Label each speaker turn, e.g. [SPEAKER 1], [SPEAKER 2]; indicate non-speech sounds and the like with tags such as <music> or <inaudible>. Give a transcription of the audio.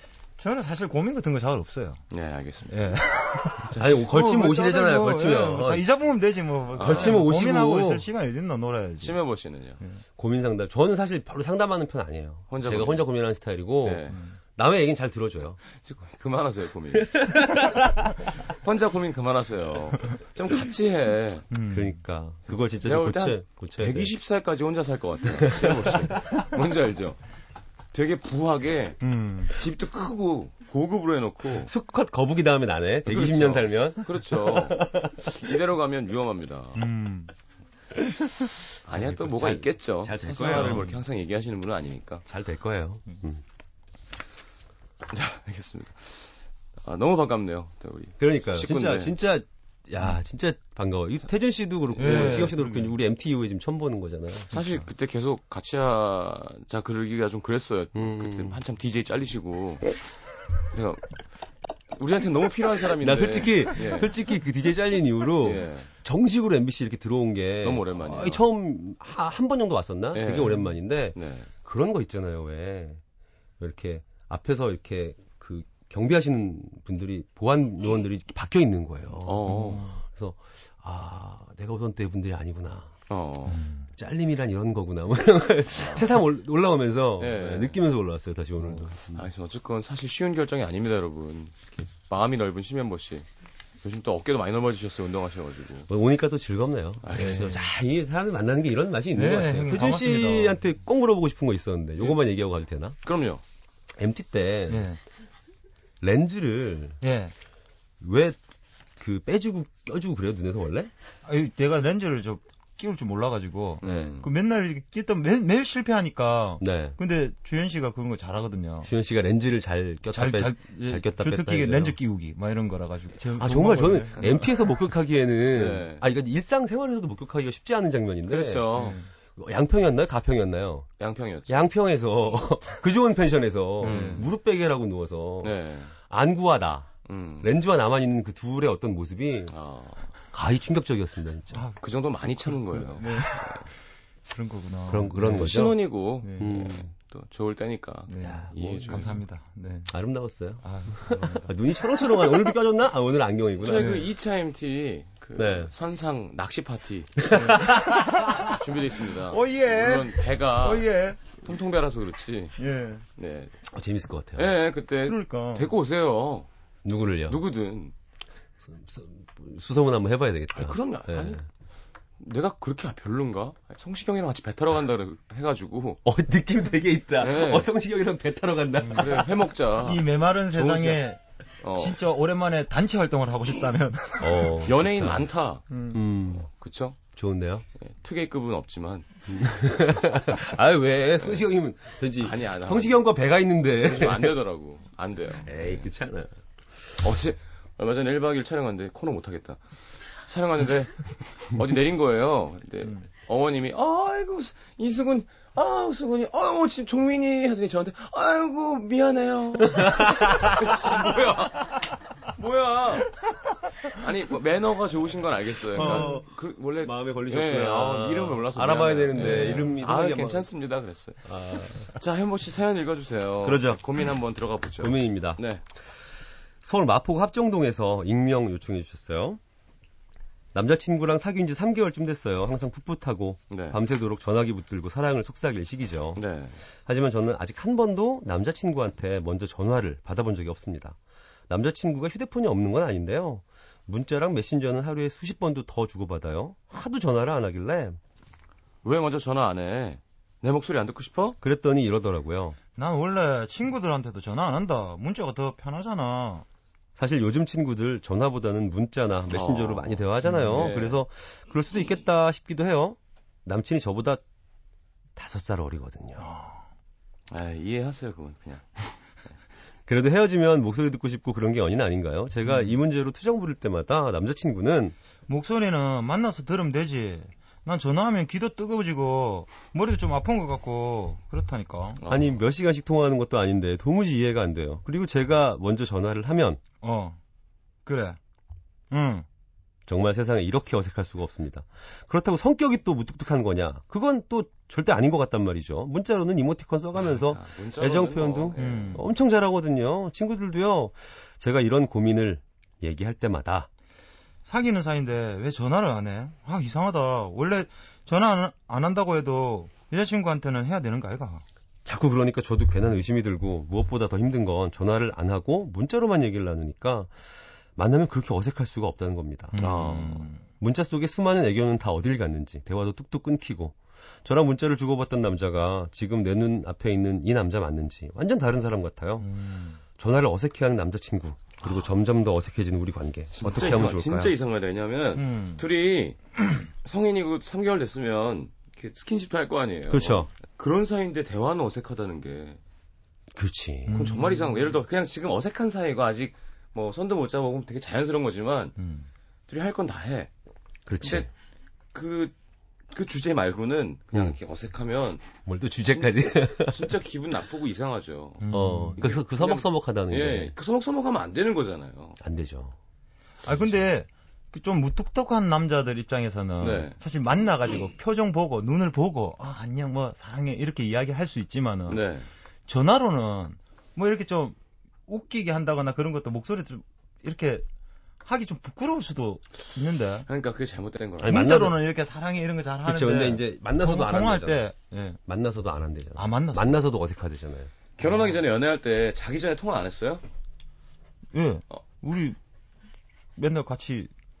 [SPEAKER 1] 저는 사실 고민 같은 거 잘 없어요.
[SPEAKER 2] 네, 알겠습니다.
[SPEAKER 1] 예.
[SPEAKER 3] 아니, 걸치면
[SPEAKER 1] 뭐,
[SPEAKER 3] 오시래잖아요,
[SPEAKER 1] 뭐,
[SPEAKER 3] 걸치면. 어,
[SPEAKER 1] 예, 뭐다 이자 보면 되지 뭐.
[SPEAKER 2] 아.
[SPEAKER 3] 걸치면 오시고.
[SPEAKER 1] 고민하고 있을 시간이 어딨나 놀아야지.
[SPEAKER 2] 심해보 씨는요?
[SPEAKER 3] 고민 상담. 저는 사실 바로 상담하는 편 아니에요.
[SPEAKER 2] 혼자
[SPEAKER 3] 제가
[SPEAKER 2] 고민.
[SPEAKER 3] 혼자 고민하는 스타일이고,
[SPEAKER 2] 네.
[SPEAKER 3] 남의 얘기는 잘 들어줘요.
[SPEAKER 2] 이제 고- 그만하세요, <laughs> 고민. 혼자 고민 그만하세요. 좀 같이 해.
[SPEAKER 1] 음.
[SPEAKER 3] 그러니까. 그걸 진짜
[SPEAKER 2] 내가
[SPEAKER 3] 좀
[SPEAKER 2] 볼때
[SPEAKER 3] 고쳐, 고쳐야 돼.
[SPEAKER 2] 120살까지 혼자 살 것 같아요. 심해보 씨. 뭔지 알죠? 되게 부하게
[SPEAKER 1] 음.
[SPEAKER 2] 집도 크고 고급으로 해놓고
[SPEAKER 3] 수컷 거북이 다음에 나네.
[SPEAKER 2] 그렇죠.
[SPEAKER 3] 120년 살면.
[SPEAKER 2] 그렇죠. 이대로 가면 위험합니다.
[SPEAKER 1] 음.
[SPEAKER 2] 아니야 또
[SPEAKER 3] 될
[SPEAKER 2] 뭐가
[SPEAKER 3] 잘-
[SPEAKER 2] 있겠죠.
[SPEAKER 3] 잘될
[SPEAKER 2] 생활을
[SPEAKER 3] 거예요.
[SPEAKER 2] 뭐 이렇게 항상 얘기하시는 분은 아니니까.
[SPEAKER 3] 잘 될 거예요. 음.
[SPEAKER 2] 자, 알겠습니다. 아, 너무 반갑네요. 또 우리
[SPEAKER 3] 그러니까요.
[SPEAKER 2] 식구인데.
[SPEAKER 3] 진짜, 진짜, 야, 진짜 반가워. 요 태준 씨도 그렇고,
[SPEAKER 1] 예,
[SPEAKER 3] 시경 씨도 그렇고,
[SPEAKER 1] 그러게요.
[SPEAKER 3] 우리 MTU에 지금 처음 보는 거잖아요.
[SPEAKER 2] 사실 그때 계속 같이 하자 그러기가 좀 그랬어요.
[SPEAKER 3] 음.
[SPEAKER 2] 그때 한참 DJ 잘리시고. 그래서 우리한테 너무 필요한 사람인데.
[SPEAKER 3] 나 솔직히,
[SPEAKER 2] 예.
[SPEAKER 3] 솔직히 그 DJ 잘린 이후로,
[SPEAKER 2] <laughs> 예.
[SPEAKER 3] 정식으로 MBC 이렇게 들어온 게
[SPEAKER 2] 너무 오랜만이에요.
[SPEAKER 3] 거의 처음 한 번 정도 왔었나?
[SPEAKER 2] 예.
[SPEAKER 3] 되게 오랜만인데
[SPEAKER 2] 네.
[SPEAKER 3] 그런 거 있잖아요. 왜 이렇게 앞에서 이렇게 그 경비하시는 분들이 보안 요원들이 이렇게 박혀 있는 거예요.
[SPEAKER 2] 어.
[SPEAKER 3] 그래서 아 내가 오던 때 분들이 아니구나.
[SPEAKER 2] 어.
[SPEAKER 1] 음.
[SPEAKER 3] 짤림이란 이런 거구나. 뭐 이런 걸 새삼 올- 올라오면서
[SPEAKER 2] 예.
[SPEAKER 3] 네, 느끼면서 올라왔어요. 다시 오늘도.
[SPEAKER 2] 아무튼 어쨌건 사실 쉬운 결정이 아닙니다, 여러분. 이렇게 마음이 넓은 심현보 씨. 요즘 또 어깨도 많이 넓어지셨어요, 운동하셔가지고.
[SPEAKER 3] 뭐 오니까 또 즐겁네요.
[SPEAKER 2] 알겠습니다.
[SPEAKER 3] 자, 이 사람을 만나는 게 이런 맛이 있는
[SPEAKER 1] 네,
[SPEAKER 3] 것 같아요.
[SPEAKER 1] 형님,
[SPEAKER 3] 효준
[SPEAKER 1] 반갑습니다.
[SPEAKER 3] 씨한테 꼭 물어보고 싶은 거 있었는데, 요것만 얘기하고 가도 되나?
[SPEAKER 2] 그럼요.
[SPEAKER 3] MT 때
[SPEAKER 1] 예.
[SPEAKER 3] 렌즈를
[SPEAKER 1] 예.
[SPEAKER 3] 왜 그 빼주고 껴주고 그래요? 눈에서 원래?
[SPEAKER 1] 아유, 내가 렌즈를 저 끼울 줄 몰라가지고
[SPEAKER 2] 음.
[SPEAKER 1] 그 맨날 이렇게 끼던 매, 매일 실패하니까.
[SPEAKER 3] 네.
[SPEAKER 1] 근데 주현 씨가 그런 거 잘하거든요.
[SPEAKER 3] 주현 씨가 렌즈를 잘 꼈다
[SPEAKER 1] 잘,
[SPEAKER 3] 빼.
[SPEAKER 1] 잘, 예,
[SPEAKER 3] 잘 꼈다 뺐다
[SPEAKER 1] 주특기
[SPEAKER 3] 이래요.
[SPEAKER 1] 렌즈 끼우기 막 이런 거라 가지고.
[SPEAKER 3] 아 정말 저는 MT에서 목격하기에는
[SPEAKER 2] 네.
[SPEAKER 3] 아 이거 일상 생활에서도 목격하기가 쉽지 않은 장면인데 뭐
[SPEAKER 2] 그렇죠.
[SPEAKER 3] 네. 양평이었나요? 가평이었나요?
[SPEAKER 2] 양평이었죠.
[SPEAKER 3] 양평에서 <laughs> 그 좋은 펜션에서
[SPEAKER 2] 음.
[SPEAKER 3] 무릎 베개라고 누워서
[SPEAKER 2] 네.
[SPEAKER 3] 안구와 나
[SPEAKER 2] 음.
[SPEAKER 3] 렌즈와 나만 있는 그 둘의 어떤 모습이
[SPEAKER 2] 아,
[SPEAKER 3] 가히 충격적이었습니다 진짜.
[SPEAKER 1] 아,
[SPEAKER 2] 그 정도 많이 참은 거예요.
[SPEAKER 1] 네. 그런 거구나.
[SPEAKER 3] 그런 그런
[SPEAKER 2] 네. 또
[SPEAKER 3] 거죠.
[SPEAKER 2] 신혼이고
[SPEAKER 1] 네.
[SPEAKER 3] 음,
[SPEAKER 2] 또 좋을 때니까.
[SPEAKER 1] 네.
[SPEAKER 3] 야,
[SPEAKER 1] 뭐,
[SPEAKER 2] 이해해줘요.
[SPEAKER 1] 감사합니다. 네.
[SPEAKER 3] 아름다웠어요.
[SPEAKER 1] 아, 감사합니다.
[SPEAKER 3] 아, 눈이 초롱초롱한 오늘도 껴졌나? 아 오늘 안경이구나.
[SPEAKER 2] 전에 그 2차 MT 그
[SPEAKER 3] 네.
[SPEAKER 2] 선상 낚시
[SPEAKER 3] <laughs>
[SPEAKER 2] 파티 네, 준비되어 있습니다.
[SPEAKER 1] 오예.
[SPEAKER 2] 물론 배가
[SPEAKER 3] 아.
[SPEAKER 1] 어, 예.
[SPEAKER 2] 통통배라서 그렇지.
[SPEAKER 1] 예.
[SPEAKER 2] 네.
[SPEAKER 3] 어, 재밌을 것 같아요.
[SPEAKER 2] 예, 예, 그때
[SPEAKER 1] 그러니까.
[SPEAKER 2] 데리고 오세요.
[SPEAKER 3] 누구를요?
[SPEAKER 2] 누구든.
[SPEAKER 3] 수- 수- 수소문 한번 해봐야 되겠다.
[SPEAKER 2] 아니, 그럼요.
[SPEAKER 3] 예.
[SPEAKER 2] 아니, 내가 그렇게 별론가? 성시경이랑 같이 배 타러 간다 그래- 해가지고
[SPEAKER 3] 어 느낌 되게 있다.
[SPEAKER 2] 네. 음.
[SPEAKER 3] 어 성시경이랑 배 타러 간다.
[SPEAKER 2] 그래 해먹자.
[SPEAKER 1] <laughs>
[SPEAKER 3] 아.
[SPEAKER 1] 이 메마른
[SPEAKER 2] 좋은
[SPEAKER 1] 세상에
[SPEAKER 2] 어.
[SPEAKER 1] 진짜 오랜만에 단체 활동을 하고 싶다면. <laughs>
[SPEAKER 3] 어,
[SPEAKER 2] 연예인
[SPEAKER 3] 좋다.
[SPEAKER 2] 많다.
[SPEAKER 3] 음
[SPEAKER 2] 그쵸?
[SPEAKER 3] 좋은데요.
[SPEAKER 2] 예, 특혜급은 없지만
[SPEAKER 3] <laughs> 아왜 성시경이면 되지.
[SPEAKER 2] 아니 안
[SPEAKER 3] 성시경과 배가 있는데.
[SPEAKER 2] 요즘 안 되더라고. 안 돼요.
[SPEAKER 3] <laughs> 에이 그렇잖아.
[SPEAKER 2] 어제 얼마 전에 1박 2일 촬영하는데 코너 못 하겠다. 촬영하는데 어디 내린 거예요. 근데
[SPEAKER 3] 음.
[SPEAKER 2] 어머님이 아이고 이수근 아우 수근이 아우 지금 종민이 하더니 저한테 아이고 미안해요. <laughs> 뭐야? 뭐야? 아니 뭐 매너가 좋으신 건 알겠어요. 그러니까
[SPEAKER 3] 어,
[SPEAKER 2] 그 원래
[SPEAKER 3] 마음에 걸리셨구나.
[SPEAKER 2] 예, 아, 이름을 몰라서
[SPEAKER 3] 알아봐야
[SPEAKER 2] 미안해요.
[SPEAKER 3] 되는데 이름이
[SPEAKER 2] 아
[SPEAKER 3] 생각이 안
[SPEAKER 2] 괜찮습니다. 그랬어요.
[SPEAKER 3] 아,
[SPEAKER 2] 자 현모 씨 사연 읽어주세요.
[SPEAKER 3] 그러죠.
[SPEAKER 2] 고민 한번 들어가 보죠.
[SPEAKER 3] 고민입니다.
[SPEAKER 2] 네.
[SPEAKER 3] 서울 마포구 합정동에서 익명 요청해 주셨어요. 남자친구랑 사귄 지 3개월쯤 됐어요. 항상 풋풋하고
[SPEAKER 2] 네.
[SPEAKER 3] 밤새도록 전화기 붙들고 사랑을 속삭일 시기죠.
[SPEAKER 2] 네.
[SPEAKER 3] 하지만 저는 아직 한 번도 남자친구한테 먼저 전화를 받아본 적이 없습니다. 남자친구가 휴대폰이 없는 건 아닌데요. 문자랑 메신저는 하루에 수십 번도 더 주고받아요. 하도 전화를 안 하길래
[SPEAKER 2] 왜 먼저 전화 안 해? 내 목소리 안 듣고 싶어?
[SPEAKER 3] 그랬더니 이러더라고요.
[SPEAKER 1] 난 원래 친구들한테도 전화 안 한다. 문자가 더 편하잖아.
[SPEAKER 3] 사실 요즘 친구들 전화보다는 문자나 메신저로
[SPEAKER 2] 어.
[SPEAKER 3] 많이 대화하잖아요.
[SPEAKER 2] 음, 네.
[SPEAKER 3] 그래서 그럴 수도 있겠다 싶기도 해요. 남친이 저보다 다섯 살 어리거든요.
[SPEAKER 2] 아 이해하세요 그건 그냥.
[SPEAKER 3] 그래도 헤어지면 목소리 듣고 싶고 그런 게 연인 아닌가요?
[SPEAKER 2] 음.
[SPEAKER 3] 제가 이 문제로 투정 부릴 때마다 남자친구는
[SPEAKER 1] 목소리는 만나서 들으면 되지. 난 전화하면 귀도 뜨거워지고 머리도 좀 아픈 것 같고 그렇다니까.
[SPEAKER 2] 어.
[SPEAKER 3] 아니 뭐, 몇 시간씩 통화하는 것도 아닌데 도무지 이해가 안 돼요. 그리고 제가 먼저 전화를 하면
[SPEAKER 1] 어. 그래. 응.
[SPEAKER 3] 정말 세상에 이렇게 어색할 수가 없습니다. 그렇다고 성격이 또 무뚝뚝한 거냐? 그건 또 절대 아닌 것 같단 말이죠. 문자로는 이모티콘 써가면서
[SPEAKER 2] 아, 문자로는
[SPEAKER 3] 애정 표현도?
[SPEAKER 2] 뭐, 예.
[SPEAKER 1] 음.
[SPEAKER 3] 엄청 잘하거든요. 친구들도요. 제가 이런 고민을 얘기할 때마다
[SPEAKER 1] 사귀는 사이인데 왜 전화를 안 해? 아 이상하다. 원래 전화 안, 안 한다고 해도 여자친구한테는 해야 되는 거 아이가?
[SPEAKER 3] 자꾸 그러니까 저도 괜한 의심이 들고 무엇보다 더 힘든 건 전화를 안 하고 문자로만 얘기를 나누니까 만나면 그렇게 어색할 수가 없다는 겁니다.
[SPEAKER 2] 어.
[SPEAKER 1] 음.
[SPEAKER 3] 문자 속에 수많은 애교는 다 어딜 갔는지 대화도 뚝뚝 끊기고 저랑 문자를 주고받던 남자가 지금 내 눈 앞에 있는 이 남자 맞는지 완전 다른 사람 같아요.
[SPEAKER 1] 음.
[SPEAKER 3] 전화를 어색해하는 남자친구 그리고 점점 더 어색해지는 우리 관계 어떻게 하면
[SPEAKER 2] 이상-
[SPEAKER 3] 좋을까요?
[SPEAKER 2] 아. 진짜 이상하다 왜냐면
[SPEAKER 1] 음.
[SPEAKER 2] 둘이 <clears throat> 성인이고 3개월 됐으면 이렇게 스킨십도 할 거 아니에요.
[SPEAKER 3] 그렇죠.
[SPEAKER 2] 그런 사이인데 대화는 어색하다는 게
[SPEAKER 3] 그렇지.
[SPEAKER 2] 그럼
[SPEAKER 1] 음.
[SPEAKER 2] 정말 이상한 거. 예요 예를 들어 그냥 지금 어색한 사이고 아직 뭐 손도 못 잡고 그럼 되게 자연스러운 거지만
[SPEAKER 1] 음.
[SPEAKER 2] 둘이 할 건 다 해.
[SPEAKER 3] 그렇지.
[SPEAKER 2] 근데 그, 그 주제 말고는 그냥
[SPEAKER 3] 음.
[SPEAKER 2] 이렇게 어색하면
[SPEAKER 3] 뭘 또 주제까지.
[SPEAKER 2] 진짜 기분 나쁘고 이상하죠.
[SPEAKER 1] 음.
[SPEAKER 3] 어.
[SPEAKER 2] 이게
[SPEAKER 3] 그래서 그
[SPEAKER 2] 그냥-
[SPEAKER 3] 서먹서먹하다는
[SPEAKER 2] 예, 그 서먹서먹하면 안 되는 거잖아요.
[SPEAKER 3] 게 안 되죠.
[SPEAKER 1] 아 근데 그좀 무뚝뚝한 남자들 입장에서는
[SPEAKER 2] 네.
[SPEAKER 1] 사실 만나가지고 표정 보고 눈을 보고 아 안녕 아.
[SPEAKER 3] 네.
[SPEAKER 1] 뭐 사랑해 이렇게 이야기할 수 있지만은
[SPEAKER 2] 네.
[SPEAKER 1] 전화로는 뭐 이렇게 좀 웃기게 한다거나 그런 것도 목소리 들 이렇게 하기 좀 부끄러울 수도 있는데
[SPEAKER 2] 그러니까 그게 잘못된 거라.
[SPEAKER 3] 아니,
[SPEAKER 1] 문자로는 이렇게 사랑해 이런 거 잘 하는데
[SPEAKER 3] 그렇죠. 근데 이제 만나서도 안
[SPEAKER 1] 통화할
[SPEAKER 3] 한대잖아.
[SPEAKER 1] 때 예.
[SPEAKER 3] 만나서도 안 한대잖아.
[SPEAKER 1] 아, 만나서?
[SPEAKER 3] 만나서도 어색하대잖아요.
[SPEAKER 2] 결혼하기 전에 연애할 때 자기 전에 통화 안 했어요?
[SPEAKER 1] 예.
[SPEAKER 2] 어.
[SPEAKER 1] 우리 맨날 같이